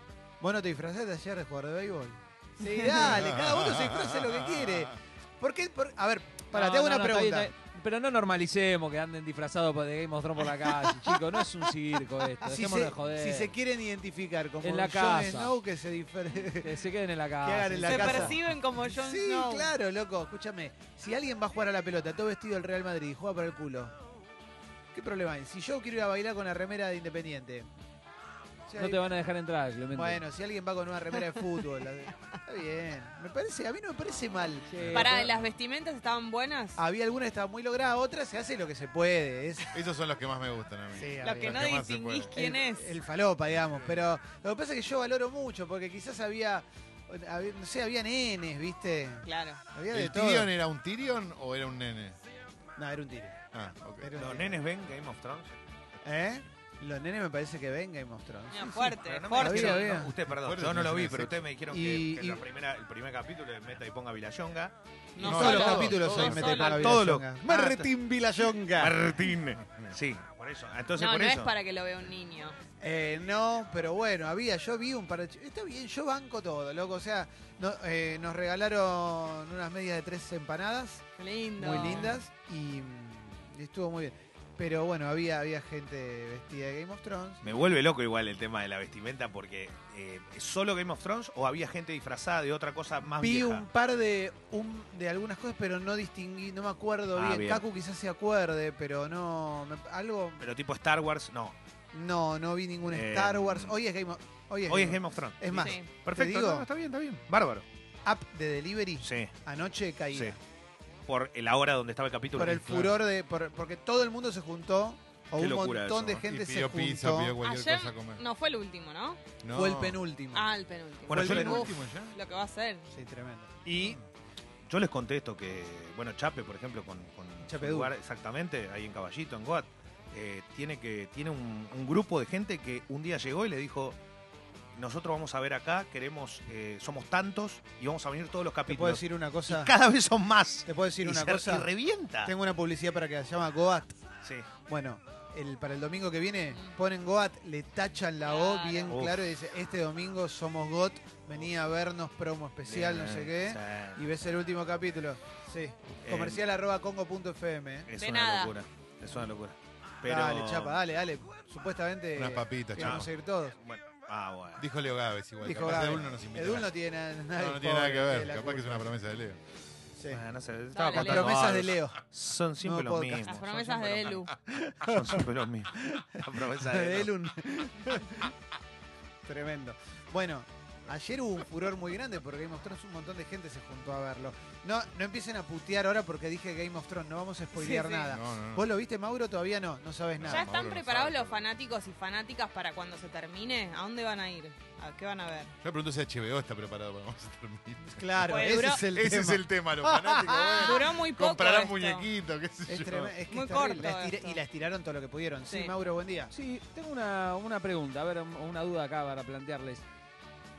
¿Vos no te disfrazaste ayer de jugar de béisbol? Sí, dale, cada uno se disfraza de lo que quiere. ¿Por qué? por- a ver, para, te hago una pregunta. pero no normalicemos que anden disfrazados de Game of Thrones por la calle, chicos. No es un circo esto. Ah, si, Dejémonos se, de joder. si se quieren identificar como En la un Jon casa. Snow que se difere. que se queden en la casa. hagan en la Se casa. perciben como Jon sí, Snow. claro, loco, escúchame. Si alguien va a jugar a la pelota, todo vestido del Real Madrid, juega para el culo. ¿Qué problema hay? Si yo quiero ir a bailar con la remera de Independiente, si No hay- te van a dejar entrar, Clemente. Bueno, si alguien va con una remera de fútbol, la de- está bien. Me parece, a mí no me parece mal. Sí, Para, pero- ¿las vestimentas estaban buenas? Había algunas que estaban muy logradas, otras se hace lo que se puede. Es, Esos son los que más me gustan a mí. sí, Lo que amigo. no Los que más se distinguís pueden. quién el, es. El falopa, digamos. Pero lo que pasa es que yo valoro mucho, porque quizás había, había- no sé, había nenes, ¿viste? Claro. Había de ¿El todo. Tyrion era un Tyrion o era un nene? No, era un tiro. Ah, ok. Era un ¿Los tiro. nenes ven Game of Thrones? ¿Eh? Los nenes me parece que venga y mostró. Mira, fuerte, Este, Pero no me fuerte. Había, dijeron- había. no, usted, perdón, Fuerte, yo no lo vi, sí, sí. pero ustedes me dijeron Y- que, que la y- primera, el primer capítulo de Meta y ponga Vilayonga. No, No, todos los todos, capítulos todos, ahí meten todos. para Todos los- Villayonga. Ah, Martín Villayonga. Martín. Sí, por eso. Entonces, no, por no eso. es para que lo vea un niño. Eh, no, pero bueno, había, yo vi un par de... ch- Está bien, yo banco todo, loco. O sea, no- eh, nos regalaron unas medias de tres empanadas, Qué Lindo. muy lindas, y, mm, estuvo muy bien. Pero bueno, había, había gente vestida de Game of Thrones. Me vuelve loco igual el tema de la vestimenta porque eh, ¿es ¿solo Game of Thrones o había gente disfrazada de otra cosa más Vi vieja? un par de, un- de algunas cosas, pero no distinguí, no me acuerdo Ah, bien. bien. Kaku quizás se acuerde, pero no... me- algo... Pero tipo Star Wars, no. No, no vi ningún Eh, Star Wars. Hoy es Game of... Hoy es, Hoy es Game of Thrones. Es más, Sí. Perfecto, digo- no, está bien, está bien. Bárbaro. app de delivery Sí, anoche caída. sí. Por la hora donde estaba el capítulo. por el Claro. furor de por- porque todo el mundo se juntó o Qué un locura montón eso, ¿eh? de ¿no? Y gente se pidió pizza, juntó pidió cualquier Ayer cosa a comer. no fue el último, ¿no? No. fue el penúltimo Ah, el penúltimo. Bueno, Fue yo el les, penúltimo. último ya? Lo que va a hacer. sí tremendo y yo les contesto que, bueno, Chape, por ejemplo, con, con su Chape Du. lugar exactamente, ahí en Caballito, en Goat, eh, tiene, que, tiene un, un grupo de gente que un día llegó y le dijo... Nosotros vamos a ver acá, queremos, eh, somos tantos y vamos a venir todos los te puedo capítulos. decir una Y cosa cada vez son más. te puedo decir Y una se- y cosa revienta. tengo una publicidad para que se llama Goat Sí. bueno el, para el domingo que viene Mm. ponen Goat le tachan la O Claro. bien Uf. claro y dice este domingo somos Goat vení a vernos promo especial no sé qué eh, y ves el último capítulo sí comercial arroba congo.fm eh. es De una nada. locura. Es una locura. Pero... dale chapa dale dale supuestamente Unas papitas, que vamos chavos. a ir todos Bueno, ah, bueno. Dijo Leo Gávez igual. Dijo capaz Gabe. Edul no nos invita. Edul no tiene nada, nada No, de no tiene nada que pobre, ver. de la Capaz que es culpa. una promesa de Leo. Sí. Ah, no sé, estaba Las Dale, contando Leo. promesas algo. de Leo. Son siempre Nuevo los podcast. mismos. Las son promesas siempre de los Elu. mismos. Son siempre los mismos. Las promesas de De Elu. Elun. Tremendo. Bueno, ayer hubo un furor muy grande porque Game of Thrones un montón de gente se juntó a verlo. No, no empiecen a putear ahora porque dije Game of Thrones, no vamos a spoilear Sí, sí. nada. No, no, no. ¿Vos lo viste, Mauro? Todavía no, no sabes No, nada. ¿Ya Mauro están no preparados sabe. los fanáticos y fanáticas para cuando se termine? ¿A dónde van a ir? ¿A qué van a ver? Yo le pregunto si HBO está preparado para vamos a terminar. Claro, Pues ese duró- es el Ese tema. es el tema, los fanáticos. bueno, Duró muy poco. Ah. Comprarán esto. muñequitos, qué sé Es yo. tremendo, es que Muy es terrible. corto La estira- esto. y la estiraron todo lo que pudieron. Sí, Sí. Mauro, buen día. Sí, tengo una, una pregunta, a ver, un- una duda acá para plantearles.